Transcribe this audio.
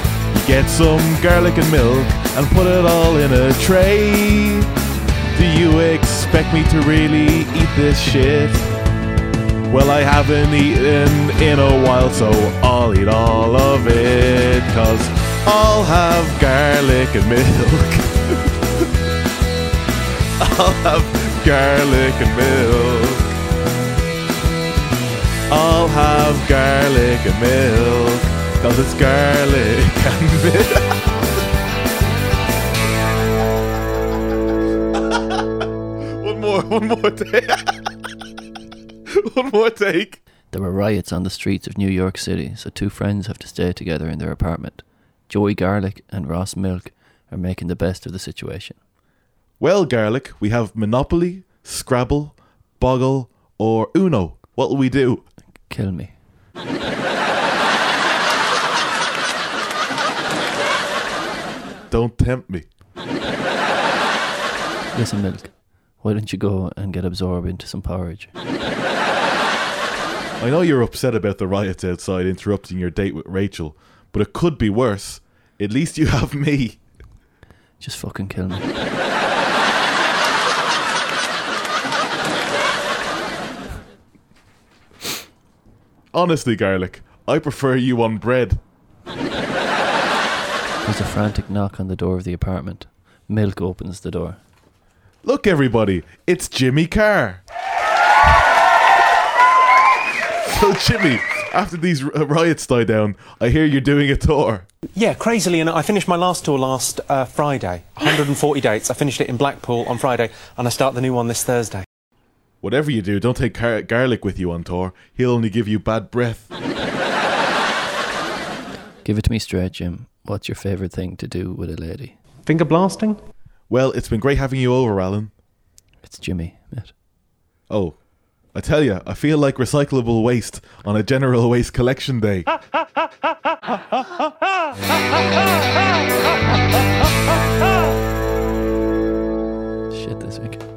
Get some garlic and milk and put it all in a tray. Do you expect me to really eat this shit? Well, I haven't eaten in a while, so I'll eat all of it. Cause I'll have garlic and milk. I'll have garlic and milk. I'll have garlic and milk Cause it's garlic and milk One more, one more take One more take There were riots on the streets of New York City, so two friends have to stay together in their apartment. Joey Garlic and Ross Milk are making the best of the situation. Well, garlic, we have Monopoly, Scrabble, Boggle, or Uno. What'll we do? Kill me. Don't tempt me. Listen, Milk, why don't you go and get absorbed into some porridge? I know you're upset about the riots outside interrupting your date with Rachel, but it could be worse. At least you have me. Just fucking kill me. Honestly, garlic, I prefer you on bread. There's a frantic knock on the door of the apartment. Milk opens the door. Look, everybody, it's Jimmy Carr. so, Jimmy, after these r- uh, riots die down, I hear you're doing a tour. Yeah, crazily enough, I finished my last tour last uh, Friday. 140 dates. I finished it in Blackpool on Friday, and I start the new one this Thursday. Whatever you do, don't take car- garlic with you on tour. He'll only give you bad breath. Give it to me straight, Jim. What's your favourite thing to do with a lady? Finger blasting? Well, it's been great having you over, Alan. It's Jimmy, mate. Oh, I tell you, I feel like recyclable waste on a general waste collection day. Shit this week.